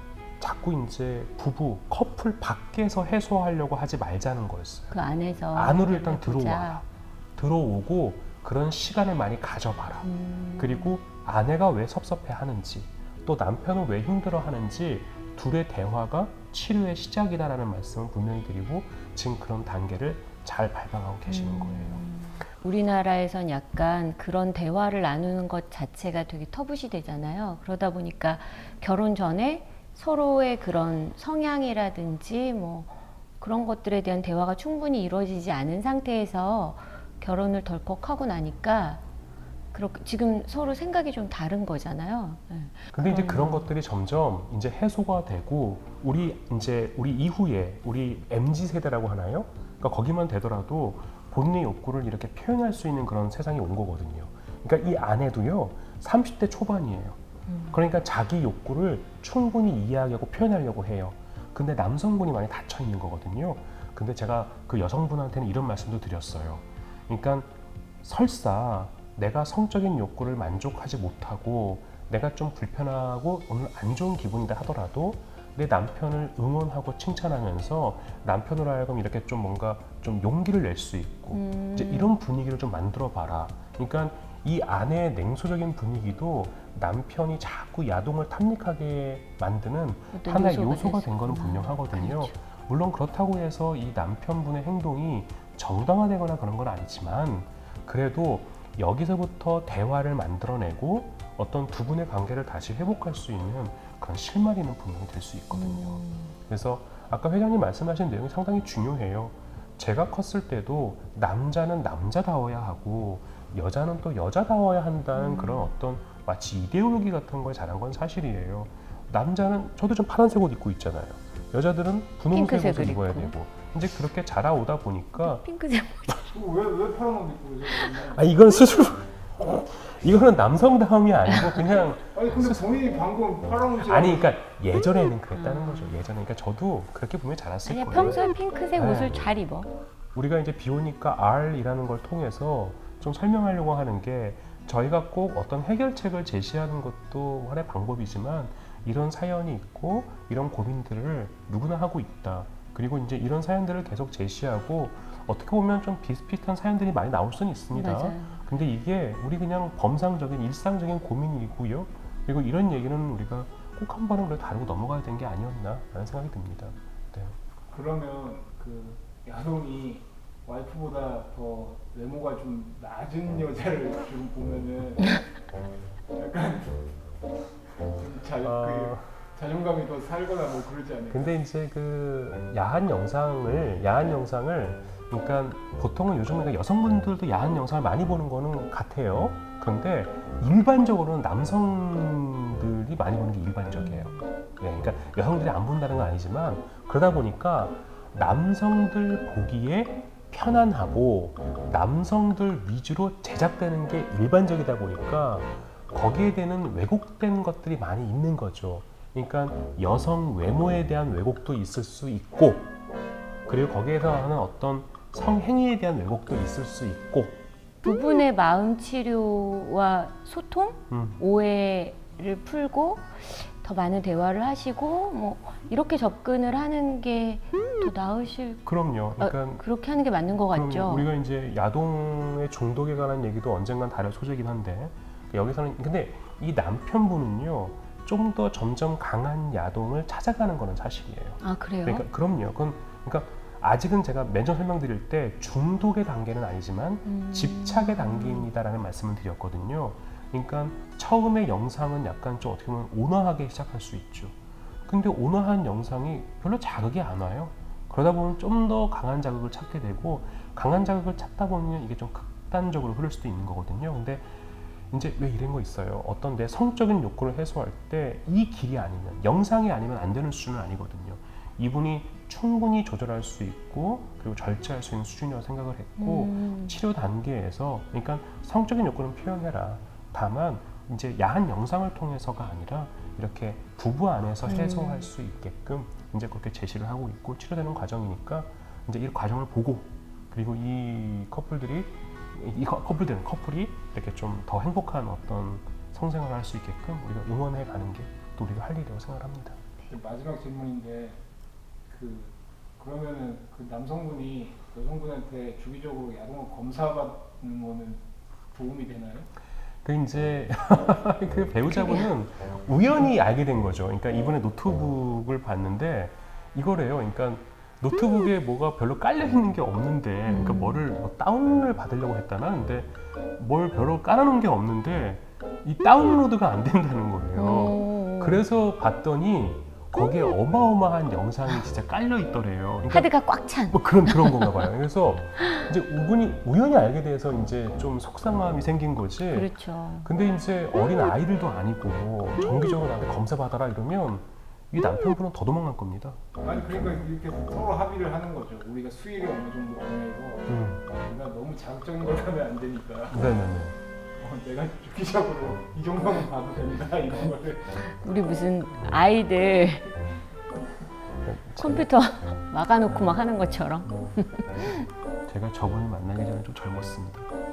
자꾸 이제 부부 커플 밖에서 해소하려고 하지 말자는 거였어요. 그 안에서 안으로 일단 해보자. 들어와 들어오고 그런 시간을 많이 가져봐라. 음. 그리고 아내가 왜 섭섭해 하는지 또 남편은 왜 힘들어 하는지 둘의 대화가 치료의 시작이다라는 말씀을 분명히 드리고 지금 그런 단계를 잘 밟아가고 계시는 음. 거예요. 우리나라에선 약간 그런 대화를 나누는 것 자체가 되게 터부시 되잖아요. 그러다 보니까 결혼 전에 서로의 그런 성향이라든지 뭐 그런 것들에 대한 대화가 충분히 이루어지지 않은 상태에서 결혼을 덜컥 하고 나니까 그렇게 지금 서로 생각이 좀 다른 거잖아요. 네. 근데 이제 그런- 그런 것들이 점점 이제 해소가 되고 우리 이제 우리 이후에 우리 MZ 세대라고 하나요? 그러니까 거기만 되더라도 본인의 욕구를 이렇게 표현할 수 있는 그런 세상이 온 거거든요. 그러니까 이 아내도요 30대 초반이에요. 음. 그러니까 자기 욕구를 충분히 이해하려고 표현하려고 해요. 근데 남성분이 많이 닫혀 있는 거거든요. 근데 제가 그 여성분한테는 이런 말씀도 드렸어요. 그러니까 설사 내가 성적인 욕구를 만족하지 못하고 내가 좀 불편하고 오늘 안 좋은 기분이다 하더라도 내 남편을 응원하고 칭찬하면서 남편으로 하여금 이렇게 좀 뭔가 좀 용기를 낼 수 있고 음. 이제 이런 분위기를 좀 만들어 봐라. 그러니까 이 아내의 냉소적인 분위기도 남편이 자꾸 야동을 탐닉하게 만드는 하나의 요소가 된 거는 수- 분명하거든요. 그렇죠. 물론 그렇다고 해서 이 남편분의 행동이 정당화되거나 그런 건 아니지만 그래도 여기서부터 대화를 만들어내고 어떤 두 분의 관계를 다시 회복할 수 있는 그런 실마리는 분명히 될 수 있거든요. 음. 그래서 아까 회장님 말씀하신 내용이 상당히 중요해요. 제가 컸을 때도 남자는 남자다워야 하고 여자는 또 여자다워야 한다는 음. 그런 어떤 마치 이데올로기 같은 걸 자란 건 사실이에요. 남자는 저도 좀 파란색 옷 입고 있잖아요. 여자들은 분홍색 옷을 입어야. 되고 이제 그렇게 자라오다 보니까 핑크색 왜 옷 입고 그러죠? 아 이건 스스로 이거는 남성다움이 아니고 그냥 아니 근데 본인이 방금 파란 옷이 아니 그러니까 예전에는 그랬다는 거죠. 예전에 그러니까 저도 그렇게 보면 자랐을 아니야 거예요. 평소에 핑크색 네. 옷을 잘 입어. 우리가 이제 비오니까 R이라는 걸 통해서 좀 설명하려고 하는 게 저희가 꼭 어떤 해결책을 제시하는 것도 하나의 방법이지만 이런 사연이 있고 이런 고민들을 누구나 하고 있다. 그리고 이제 이런 사연들을 계속 제시하고 어떻게 보면 좀 비슷비슷한 사연들이 많이 나올 수는 있습니다. 맞아요. 근데 이게 우리 그냥 범상적인 일상적인 고민이고요. 그리고 이런 얘기는 우리가 꼭 한 번은 그래도 다루고 넘어가야 되는 게 아니었나라는 생각이 듭니다. 네. 그러면 그 야동이 와이프보다 더 외모가 좀 낮은 여자를 좀 보면은 약간 좀잘 아, 그 자존감이 더 살거나 뭐 그러지 않을까? 근데 이제 그 야한 영상을 야한 영상을 그러니까 보통은 요즘에 그 여성분들도 야한 영상을 많이 보는 거는 같아요. 그런데 일반적으로는 남성들이 많이 보는 게 일반적이에요. 네, 그러니까 여성들이 안 본다는 건 아니지만 그러다 보니까 남성들 보기에 편안하고 남성들 위주로 제작되는 게 일반적이다 보니까 거기에 대한 왜곡된 것들이 많이 있는 거죠. 그러니까 여성 외모에 대한 왜곡도 있을 수 있고 그리고 거기에서 하는 어떤 성행위에 대한 왜곡도 있을 수 있고 두 분의 마음 치료와 소통, 음, 오해를 풀고 더 많은 대화를 하시고 뭐 이렇게 접근을 하는 게 더 나으실 그럼요. 그러니까 그렇게 하는 게 맞는 것 그럼요. 같죠. 우리가 이제 야동의 중독에 관한 얘기도 언젠간 다룰 소재이긴 한데 여기서는 근데 이 남편분은요 좀 더 점점 강한 야동을 찾아가는 거는 사실이에요. 아 그래요? 그러니까 그럼요. 그건 그러니까 아직은 제가 맨 처음 설명드릴 때 중독의 단계는 아니지만 음. 집착의 단계입니다라는 말씀을 드렸거든요. 그러니까 처음에 영상은 약간 좀 어떻게 보면 온화하게 시작할 수 있죠. 근데 온화한 영상이 별로 자극이 안 와요. 그러다 보면 좀 더 강한 자극을 찾게 되고 강한 자극을 찾다 보면 이게 좀 극단적으로 흐를 수도 있는 거거든요. 근데 이제 왜 이런 거 있어요? 어떤 내 성적인 욕구를 해소할 때 이 길이 아니면 영상이 아니면 안 되는 수준은 아니거든요. 이분이 충분히 조절할 수 있고 그리고 절제할 수 있는 수준이라고 생각을 했고 음. 치료 단계에서 그러니까 성적인 욕구는 표현해라. 다만 이제 야한 영상을 통해서가 아니라 이렇게 부부 안에서 음. 해소할 수 있게끔 이제 그렇게 제시를 하고 있고 치료되는 과정이니까 이제 이 과정을 보고 그리고 이 커플들이 이 커- 커플들은 커플이 이렇게 좀 더 행복한 어떤 성생활을 할 수 있게끔 우리가 응원해 가는 게 또 우리가 할 일이라고 생각합니다. 마지막 질문인데 그 그러면은 그 남성분이 여성분한테 주기적으로 야동을 검사받는 거는 도움이 되나요? 그 이제 그 배우자분은 우연히 알게 된 거죠. 그러니까 이번에 노트북을 봤는데 이거래요. 그러니까 노트북에 뭐가 별로 깔려 있는 게 없는데, 그러니까 음. 뭐를 뭐 다운을 받으려고 했다나, 근데 뭘 별로 깔아놓은 게 없는데 이 다운로드가 안 된다는 거예요. 오. 그래서 봤더니 거기에 어마어마한 영상이 진짜 깔려 있더래요. 그러니까 카드가 꽉 찬. 뭐 그런 그런 건가 봐요. 그래서 이제 우분이 우연히 알게 돼서 이제 좀 속상함이 생긴 거지. 그렇죠. 근데 이제 어린 아이들도 아니고 정기적으로 나한테 검사 받아라 이러면 이 남편분은 더 도망갈 겁니다. 아니 그러니까 이렇게 서로 합의를 하는 거죠. 우리가 수익이 어느 정도 정해서 음, 우리가 너무 자극적인 걸 하면 안 되니까 네네네. 어, 내가 주기적으로 이 정도는 봐도 된다 이런 거를 우리 무슨 아이들 컴퓨터 막아놓고 막 하는 것처럼. 제가 저분을 만나기 전에 좀 젊었습니다.